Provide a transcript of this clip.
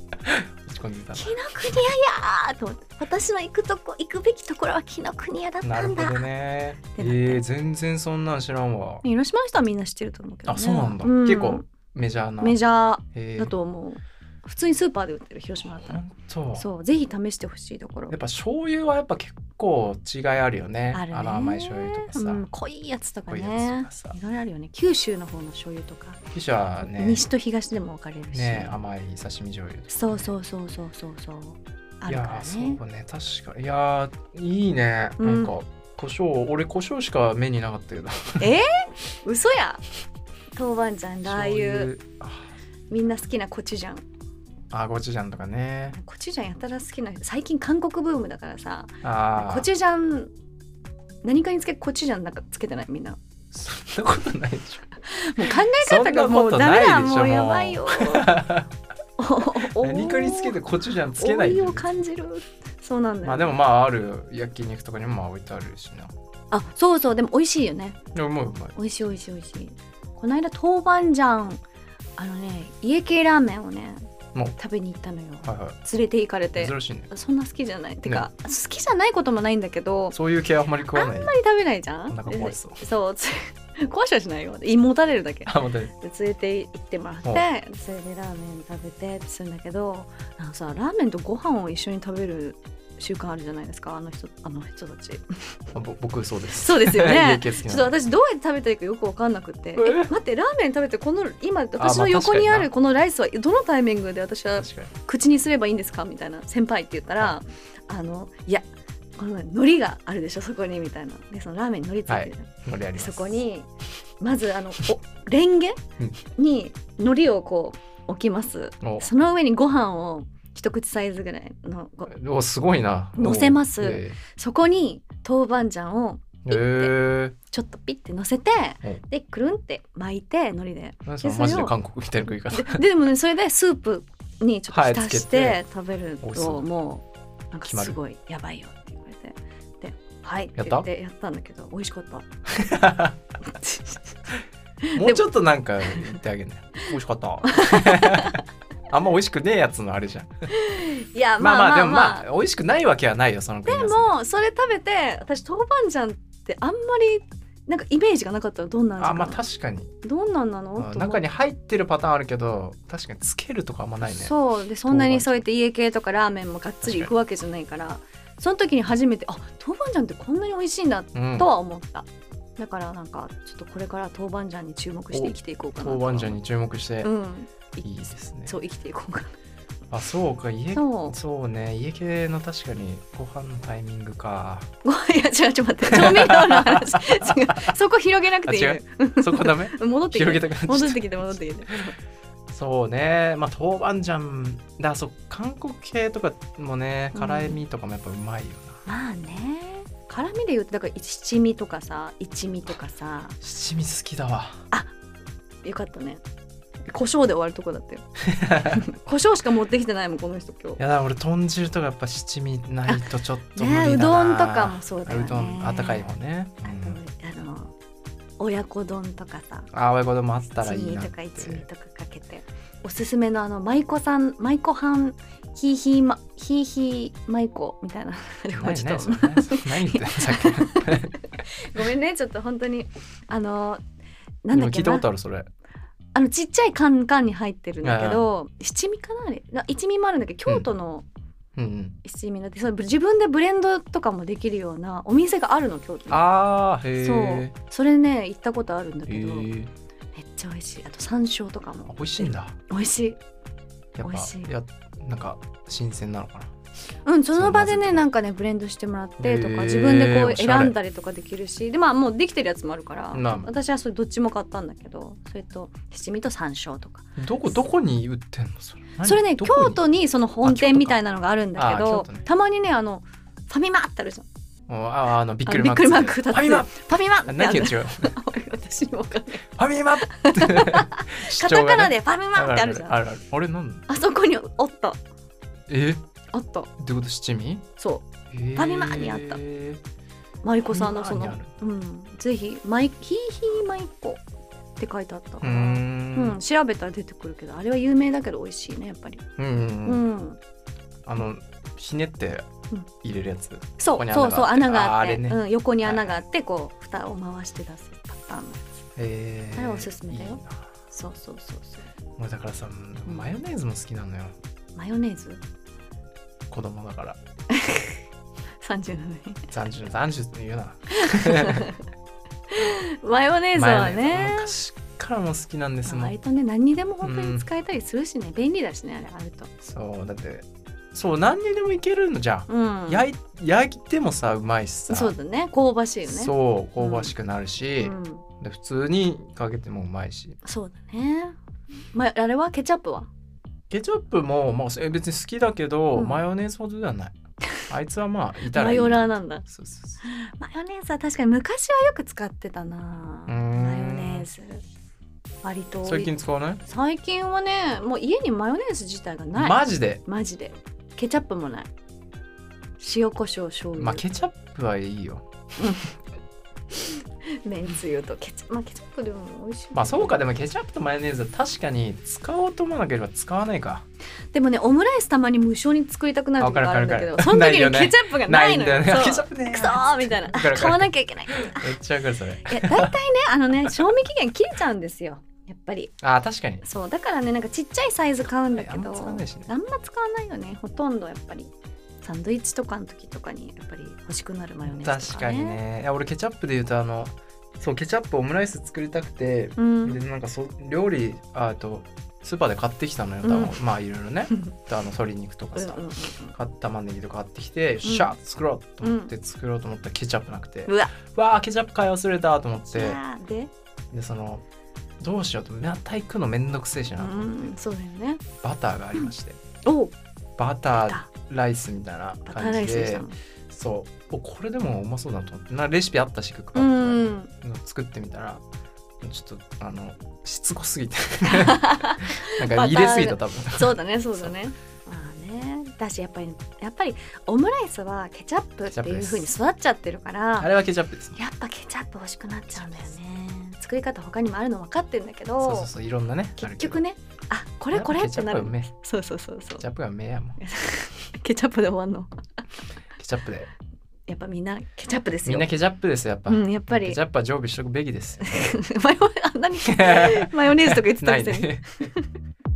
ち込んでた紀ノ国屋やーと思って私の行くとこ行くべきところは紀ノ国屋だっな。なたるんほだどね。てえなってー、全然そんなん知らんわ。広島の人はみんな知ってると思うけど、ね、あそうなんだ結構メジャーな。メジャえーーだと思う普通にスーパーで売ってる広島だったら本当。そうぜひ試してほしいところやっぱ醤油はやっぱ結構違いあるよね。あるねの甘い醤油とかさ。うん、濃いやつとか濃いやつねとかさいろいろあるよね九州の方の醤油とか、記者はね。西と東でも分かれるし、ね甘い刺身醤油とか。そうそうそうそうそうそうあいるかやらーそうねね確かにいやーいいね、うんなんか胡椒俺胡椒しか目になかったけど嘘や豆板醤 ラー醤油油みんな好きなコチュジャンああゴチジャンとかねコチュジャンやたら好きな人最近韓国ブームだからさああコチュジャン何かにつけコチュジャンなんかつけてないみんなもそんなことないでしう考え方がもうそんダなメことなだいでしょもうやばい よょ何かにつけてコチュジャンつけない老よいねを感じるそうなんだよ、まあでもまあある焼肉とかにもまあ置いてあるしなあそうそうでも美味しいよねでももううまい美味しい美味しい美味しいこの間豆板醤あのね家系ラーメンをねもう食べに行ったのよはいは連れて行かれいて珍しいねそんな好きじゃないてか、好きじゃないこともないんだけどそういう系はあんまり食わないあんまり食べないじゃんお腹壊しそうでそう つ壊しはしないよ胃もたれるだけあまたねで連れて行ってもらってほそうれでラーメン食べてってするんだけどあのさラーメンとご飯を一緒に食べる習慣あるじゃないですかあの人あの人たちあぼ僕そうですそうですよ 家ね系好きちょなっんとで私どうやって食べたらいいかよく分かんなくて、ええ待ってラーメン食べてこのま今あ私の横にあ確かにるなこのライスはどのタイミングで私は確かに口にすればいいんですかみたいな先輩って言ったら「あのいやこの海苔があるでしょそこに」みたいなでそのラーメンに海苔ついてる、これありでますそこにまずあのおレンゲに海苔をこう置きますおその上にご飯を一口サイズぐらいのごおすごいな乗せますおえそこに豆板醤をええちょっとピッて乗せてうんでくるんって巻いて海苔でえなんそのでマジそでれを韓国みたいな食い方ででもねそれでスープにちょっとはい浸しつて食べる美味しそとうもうなんか決まするごいやばいよって言われてで「はい」ってやっ言たってやったんだけど美味しかったもうちょっとなんか言ってあげるね。美味しか った。あんま美味しくねえやつのあれじゃん。いやままあまああまであもままああ美味しくないわけはないよその組み合でわせもそれ食べて私豆板醤ってあんまりなんかイメージがなかったのどんな味あかまなあ確かに、どんなんなのと思うっん、て中に入ってるパターンあるけど確かにつけるとかあんまないねそうでそんなにそうやって家系とかラーメンもがっつり行くわけじゃないからその時に初めてあ豆板醤ってこんなに美味しいんだう、ん、と豆は思った、だからなんかちょっとこれから豆板醤に注目して生きていこうかな板醤に注目して、うんいいですねそう生きていこうかなあそうか家そうそうね家系の確かにご飯のタイミング かごめんいや違うちょっと 待って調味料の話違うそこ広げなくていいあ違のようそこダメうん戻ってき広げてたくなっちゃった戻ってきて戻って きてそうねまあ豆板醤だそう韓国系とかもねうん辛みとかもやっぱうまいよな、まあね辛味で言うとだから七味とかさ一味とかさ七味好きだわよかったね胡椒で終わるとこだったよ胡椒しか持ってきてないもんこの人今いやだから俺豚汁とかやっぱ七味ないとちょっと無日理だな、ねうどんとかもそうだよねうどんあったかい方ね、うあんとあの親子丼とかさああいうこともあったら一いい味なっとかて一味とかかけておすすめのあの舞妓さん舞妓はんひいひいまひいひい舞妓みたいなないちょないっそれとないそれ何言っ てんのさっきのごめんねちょっと本当にあのでなんもだ聞っけいたこなとあるそれあのちっちゃいカンカンに入ってるんだけど七味かなあれな一味もあるんだけど京都のうんうん七味の、それ自分でブレンドとかもできるようなお店があるの京都にあーへそうえそれね行ったことあるんだけへど、ーめっちゃ美味しいあと山椒とかあも美味しいんだ美味しいやっ美ぱ味しいやなんか新鮮なのかなうん、その場でそう混ぜてねなんかねブレンドしてもらってとへーか自分でこうおしゃれ選んだりとかできるしでまあもうできてるやつもあるからまあまあ私はそれどっちも買ったんだけどそれと七味と山椒とかどこどこに売ってんのそれ何それねどこに京都にそのあ本京都店かみたいなのがあるんだけあ京ど都ねたまにねあのファミマってあるじゃうんんああのびっくりあのびっくりマークファミマファミマって何あが違るうごめんなさい 私にもわかんないファミマって カカタカナでファミマってあるじゃんああるあるあれなんそこにおったえあったってこと七味そファァミマにあったえうマリコさんのそのファミマにうんぜひマイヒーヒーマイコって書いてあったーうかーらうんん、調べたら出てくるけどあれは有名だけど美味しいねやっぱり、うんううんんあのひねってうん入れるやつそここうにそうそう穴がああってあれねうん、横に穴があってこう蓋を回して出すパターンのやえーあれおすすめだよいいなつそうそうそうそうもうだからさマヨネーズも好きなのよマヨネーズ子供だから37 残十残十って言うな年マヨネーズはマヨネーズね昔からも好きなんですまあもん割とね何にでも本当に使えたりするしね、便利だしねあれあるとそうだってそう何にでもいけるのじゃんうん焼い焼いてもさうまいしさそうだね香ばしいよねそう香ばしくなるし、ん、で普通にかけてもうまいしそうだねまあれはケチャップはケチャップも、まあ、え別に好きだけど、うんマヨネーズほどではないあいつはまあいたらマいいヨラーなんだそうそうそうマヨネーズは確かに昔はよく使ってたなうーマヨんネーズ割と多い最近使わない最近はねもう家にマヨネーズ自体がない、マジでマジでケチャップもない塩コショウ醤油、まあケチャップはいいよめんつゆとケチャ,、まあ、ケチャップでも美味しいまあそうかでもケチャップとマヨネーズは確かに使おうと思わなければ使わないかでもねオムライスたまに無償に作りたくなる時があるんだけわどかそるのわかる時にケチャップがな ないいんのだよよねそうケチャップねくそーみたいなわかるわかる買わなきゃいけないあめっちゃわかるそれいや大体ねあのね賞味期限切れちゃうんですよやっぱりあー確かにそうだからねなんかちっちゃいサイズ買うんだけどあんま使わないしねあんま使わないよねほとんどやっぱりサンドイッチとかの時とかにやっぱり欲しくなるマヨネーズと確か、ね、かにねいや俺ケチャップで言うとあのそうケチャップオムライス作りたくて、うんでなんかそ料理ああとスーパーで買ってきたのよ、うんまあいろいろ ねあの鶏肉とかさ、うんうんうん買った玉ねぎとか買ってきて、よっしゃ作ろうと思って作ろうと思ったらケチャップなくて、うんうわわあケチャップ買い忘れたと思ってあーで、でそのどうしようとまた行くのめんどくせえしうなと思って、ん、そうだよねバターがありまして、おうバターバライスみたいなターラ感イじスにしたでのそうおこれでもうまそうだなと思ってなレシピあったしクックパうッドとかにん作ってみたらちょっとあのしつこす ぎてなんか入れすぎた多分そうだねそうだねまあねだしやっぱりやっぱりオムライスはケチャップっていう風に育っちゃってるかあられはケチャップですやっぱケチャップ欲しくなっちゃうんだよね作り方他にもあるの分かってるんだけどそうそうそういろんなね結局ねねあこれこれってケチャッなるプはうめえそうそうそうそケうチャップがうめえや もんケチャップで終わんのケチャップでやっぱみんなケチャップですみよんなケチャップですよやっぱ、うんやっぱりケ チャップは常備しとくべきですよマヨあんなに マヨネーズとか言ってたなくいせに ね